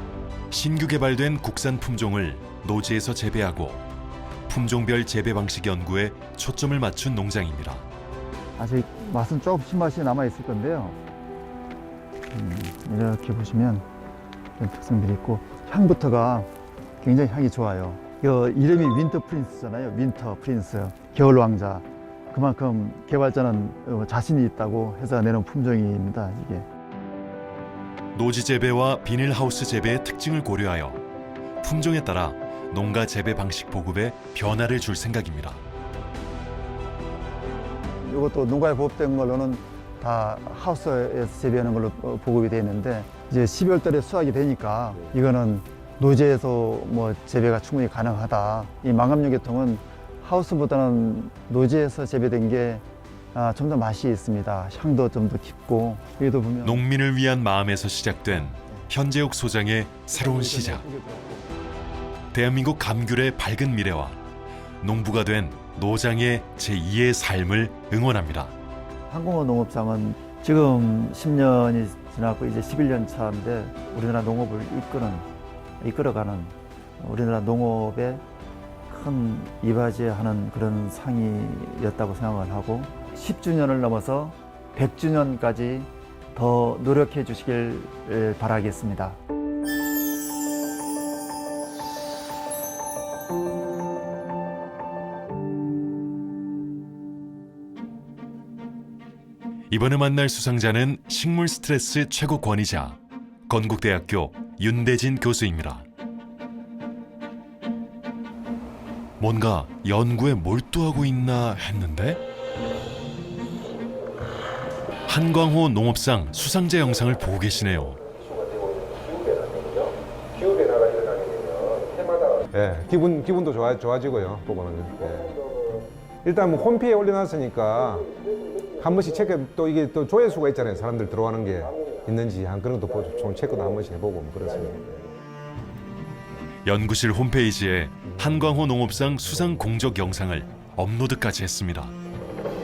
신규 개발된 국산 품종을 노지에서 재배하고 품종별 재배 방식 연구에 초점을 맞춘 농장입니다. 아직 맛은 조금 신맛이 남아 있을 건데요. 음, 이렇게 보시면 이런 특성들이 있고 향부터가 굉장히 향이 좋아요. 이 이름이 윈터 프린스잖아요. 윈터 프린스, 겨울 왕자. 그만큼 개발자는 어, 자신이 있다고 해서 내놓은 품종입니다. 이게. 노지 재배와 비닐하우스 재배의 특징을 고려하여 품종에 따라 농가 재배 방식 보급에 변화를 줄 생각입니다. 이것도 농가에 보급된 걸로는 다 하우스에서 재배하는 걸로 어, 보급이 되어 있는데 이제 12월 달에 수확이 되니까 이거는 노지에서 뭐 재배가 충분히 가능하다. 이 망감류 계통은 하우스보다는 노지에서 재배된 게 아, 좀 더 맛이 있습니다. 향도 좀 더 깊고 여기도 보면 농민을 위한 마음에서 시작된 현재욱 소장의 새로운 시작. 대한민국 감귤의 밝은 미래와 농부가 된 노장의 제2의 삶을 응원합니다. 항공어 농업상은 지금 10년이 지나고 이제 11년 차인데 우리나라 농업을 이끄는 이끌어가는 우리나라 농업에 큰 이바지하는 그런 상이었다고 생각을 하고 10주년을 넘어서 100주년까지 더 노력해 주시길 바라겠습니다. 이번에 만날 수상자는 식물 스트레스 최고 권위자 건국대학교 윤대진 교수입니다. 뭔가 연구에 몰두하고 있나 했는데 한광호 농업상 수상자 영상을 보고 계시네요. 예, 기분 기분도 좋아 좋아지고요. 보고는 예. 일단 뭐 홈피에 올려놨으니까 한 번씩 체크 또 이게 또 조회수가 있잖아요. 사람들 들어가는 게 있는지 한 그런 것도 보고 좀 체크도 한 번씩 해보고 뭐 그렇습니다. 연구실 홈페이지에 한광호 농업상 수상 공적 영상을 업로드까지 했습니다.